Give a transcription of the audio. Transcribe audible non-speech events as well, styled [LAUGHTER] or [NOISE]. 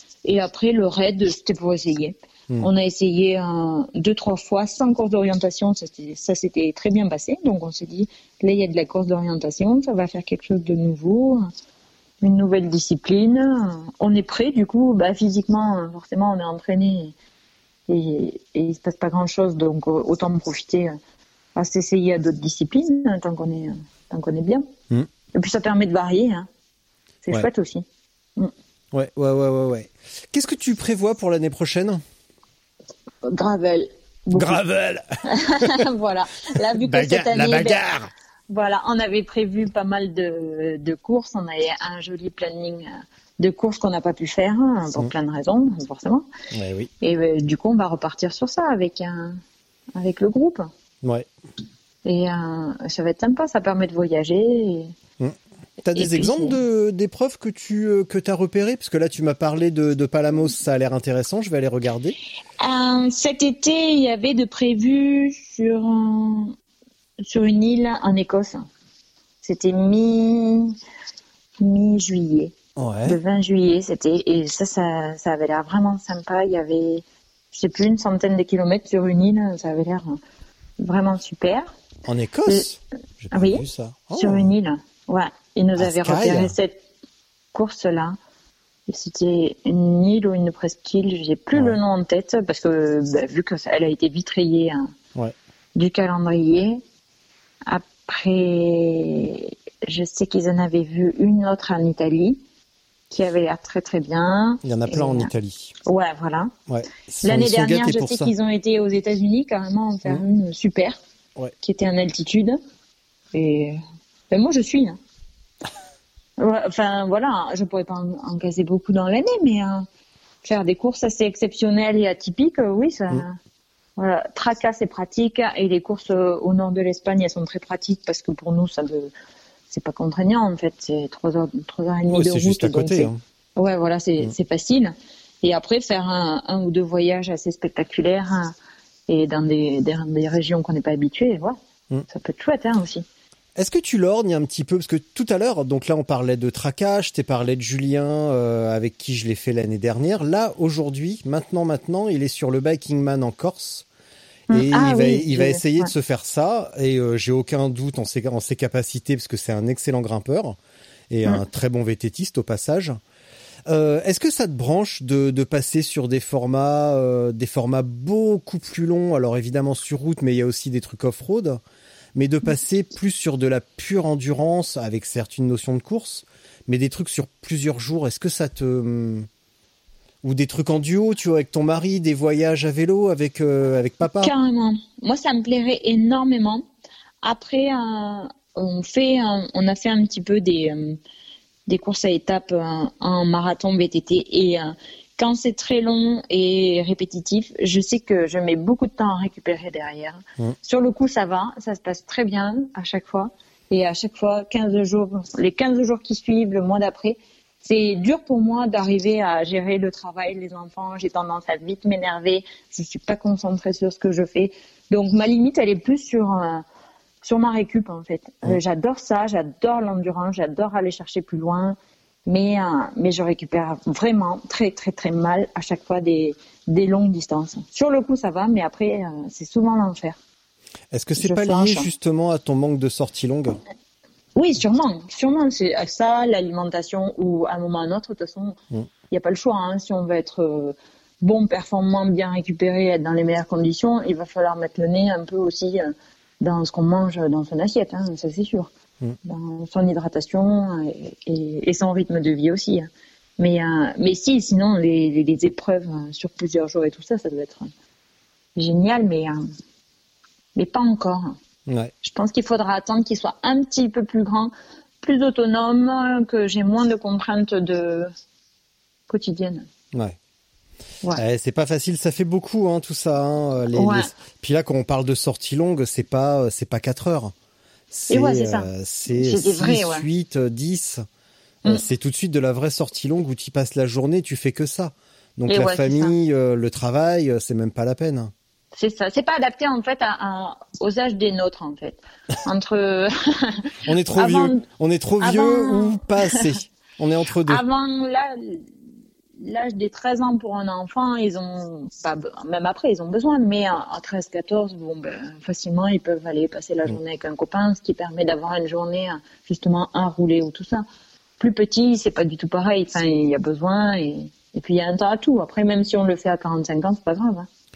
Et après, le raid, c'était pour essayer. Hmm. On a essayé euh, deux, trois fois sans course d'orientation. Ça, s'était très bien passé. Donc on s'est dit, là, il y a de la course d'orientation, ça va faire quelque chose de nouveau, une nouvelle discipline. On est prêt, du coup, bah, physiquement, forcément, on est entraîné et, et il se passe pas grand chose, donc euh, autant en profiter euh, à s'essayer à d'autres disciplines hein, tant qu'on est, tant qu'on est bien. Mm. Et puis ça permet de varier, hein. c'est Ouais. chouette aussi. Ouais, ouais, ouais, ouais, ouais. Qu'est-ce que tu prévois pour l'année prochaine? Gravel. beaucoup. Gravel, [LAUGHS] voilà. Là, vu que cette année, la ben, bagarre. voilà, on avait prévu pas mal de, de courses, on avait un joli planning euh, de courses qu'on n'a pas pu faire hein, pour Mm. plein de raisons, forcément. Ouais, oui. Et euh, du coup, on va repartir sur ça avec un, avec le groupe. Ouais. Et euh, ça va être sympa, ça permet de voyager. et- T'as des puis, exemples de d'épreuves que tu euh, que t'as repérées parce que là tu m'as parlé de, de Palamos, ça a l'air intéressant, je vais aller regarder. Euh, cet été, il y avait de prévu sur, un- sur une île en Écosse. C'était mi, mi-juillet. Le Ouais. 20 juillet, c'était, et ça, ça, ça avait l'air vraiment sympa. Il y avait, je sais plus, une centaine de kilomètres sur une île. Ça avait l'air vraiment super. En Écosse? J'ai pas ah oui, vu ça. Oh. Sur une île. Ouais. Ils nous À avaient Skye. repéré cette course-là. C'était une île ou une presqu'île, j'ai plus Ouais. le nom en tête parce que bah, vu que ça- elle a été vite rayée hein, Ouais. du calendrier. Après, je sais qu'ils en avaient vu une autre en Italie qui avait l'air très très bien. Il y en a plein Et, en euh, Italie. Ouais, voilà. Ouais. L'année dernière, je sais qu'ils ont été aux États-Unis carrément en faire Mhm. une super, Ouais. qui était en altitude. Et ben, moi, je suis. hein. Ouais, enfin, voilà, je pourrais pas en, en caser beaucoup dans l'année, mais euh, faire des courses assez exceptionnelles et atypiques, euh, oui, ça. Mhm. Voilà, Traca, c'est pratique, et les courses euh, au nord de l'Espagne, elles sont très pratiques parce que pour nous, ça ne, c'est pas contraignant en fait, c'est trois heures, trois heures et demie Ouais, de c'est route. juste à côté. c'est- hein. Ouais, voilà, c'est Mm. c'est facile. Et après, faire un, un ou deux voyages assez spectaculaires hein, et dans des, des, des régions qu'on n'est pas habitué, voilà. Mm. ça peut être chouette hein, aussi. Est-ce que tu lorgnes un petit peu parce que tout à l'heure, donc là on parlait de traquage, t'es parlé de Julien euh, avec qui je l'ai fait l'année dernière. Là aujourd'hui, maintenant, maintenant, il est sur le Biking Man en Corse. Mm. Et Ah il, va, oui, il va essayer ouais. de se faire ça, et euh, j'ai aucun doute en ses, en ses capacités, parce que c'est un excellent grimpeur, et Mm. un très bon vététiste au passage. Euh, Est-ce que ça te branche de, de passer sur des formats, euh, des formats beaucoup plus longs? Alors évidemment sur route, mais il y a aussi des trucs off-road, mais de passer plus sur de la pure endurance, avec certes une notion de course, mais des trucs sur plusieurs jours. Est-ce que ça te ou des trucs en duo, tu vois, avec ton mari, des voyages à vélo avec euh, avec papa? Carrément. Moi, ça me plairait énormément. Après, euh, on fait, euh, on a fait un petit peu des des courses à étapes en marathon VTT et quand c'est très long et répétitif, je sais que je mets beaucoup de temps à récupérer derrière. Mm. Sur le coup, ça va, ça se passe très bien à chaque fois. Et à chaque fois, 15 jours, les 15 jours qui suivent, le mois d'après, c'est dur pour moi d'arriver à gérer le travail, les enfants. J'ai tendance à vite m'énerver. Je suis pas concentrée sur ce que je fais. Donc ma limite, elle est plus sur euh, sur ma récup en fait. Euh, Mm. j'adore ça, j'adore l'endurance, j'adore aller chercher plus loin. Mais euh, mais je récupère vraiment très très très mal à chaque fois des des longues distances. Sur le coup, ça va, mais après, euh, c'est souvent l'enfer. Est-ce que c'est pas lié justement à ton manque de sorties longues Oui, sûrement, sûrement. C'est ça, l'alimentation, ou à un moment ou à un autre, de toute façon, il Mm. n'y a pas le choix. hein. Si on veut être euh, bon, performant, bien récupéré, être dans les meilleures conditions, il va falloir mettre le nez un peu aussi dans ce qu'on mange dans son assiette, hein, ça c'est sûr. Mm. dans son hydratation et, et- et son rythme de vie aussi. hein. Mais, euh, mais si, sinon, les, les- les épreuves euh, sur plusieurs jours et tout ça, ça doit être génial, mais, euh, mais pas encore. Ouais. Je pense qu'il faudra attendre qu'il soit un petit peu plus grand, plus autonome, euh, que j'ai moins de contraintes de quotidiennes. Ouais. Ouais. Eh, c'est pas facile, ça fait beaucoup hein, tout ça. hein, les- Ouais. les- Puis là, quand on parle de sortie longue, c'est pas euh, c'est pas 4 heures. C'est ouais, c'est ça. euh, c'est C'est des 6, vrais, ouais. 8, euh, 10. Euh, Mm. C'est tout de suite de la vraie sortie longue où tu passes la journée, tu fais que ça. Donc Et la ouais, famille, euh, le travail, euh, c'est même pas la peine. C'est ça. C'est pas adapté en fait à, à- aux âges des nôtres en fait. Entre [LAUGHS] On est trop Avant- vieux. On est trop vieux avant- ou pas assez. On est entre deux. avant là, l'âge des 13 ans pour un enfant, ils ont pas même après ils ont besoin, mais à, à 13, 14, bon ben facilement ils peuvent aller passer la journée avec un copain, ce qui permet d'avoir une journée euh, justement enroulée ou tout ça. Plus petit, c'est pas du tout pareil. Enfin, il y a besoin et et puis il y a un temps à tout. Après, même si on le fait à 45 ans, c'est pas grave. hein.